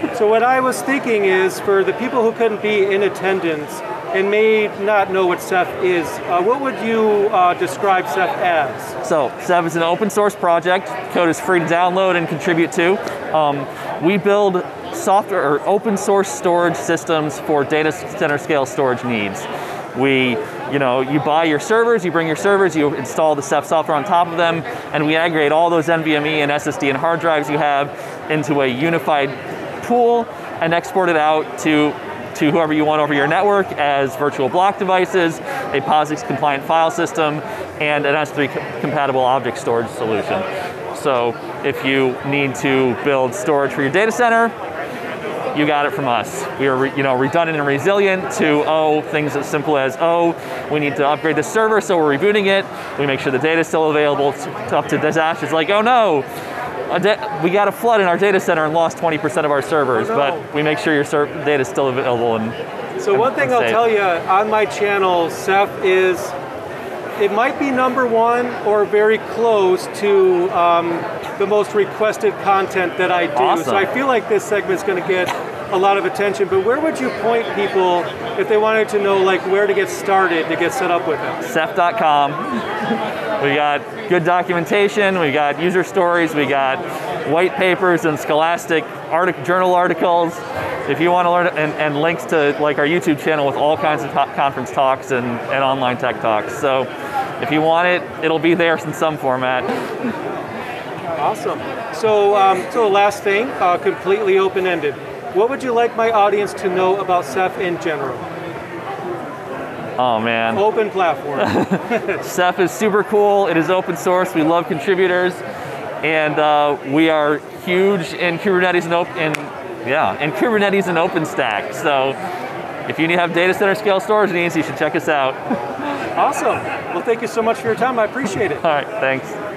So what I was thinking is for the people who couldn't be in attendance and may not know what Ceph is, uh, what would you uh, describe Ceph as? So, Ceph is an open source project. Code is free to download and contribute to. Um, we build software or open source storage systems for data center scale storage needs. We, you know, you buy your servers, you bring your servers, you install the Ceph software on top of them, and we aggregate all those NVMe and SSD and hard drives you have into a unified pool and export it out to to whoever you want over your network as virtual block devices, a POSIX compliant file system, and an S3 co- compatible object storage solution. So if you need to build storage for your data center, you got it from us. We are, you know, redundant and resilient to oh things as simple as oh we need to upgrade the server, so we're rebooting it. We make sure the data is still available up to disasters like oh no, we got a flood in our data center and lost 20% of our servers, Oh, no. but we make sure your ser- data is still available and So one thing I'll tell you on my channel, Ceph, is it might be number one or very close to um, the most requested content that I do. Awesome. So I feel like this segment's going to get a lot of attention. But where would you point people if they wanted to know like where to get started to get set up with it? Ceph.com. We got good documentation, we got user stories, we got white papers and scholastic artic- journal articles. If you want to learn, and, and links to like our YouTube channel with all kinds of conference talks and, and online tech talks. So if you want it, it'll be there in some format. Awesome. So, um, so the last thing, uh, completely open-ended. What would you like my audience to know about Ceph in general? Oh man. Open platform. Ceph is super cool. It is open source. We love contributors, and uh, we are huge in Kubernetes and open. In, yeah, in Kubernetes and OpenStack. So, if you need to have data center scale storage needs, you should check us out. awesome. Well, thank you so much for your time. I appreciate it. All right, thanks.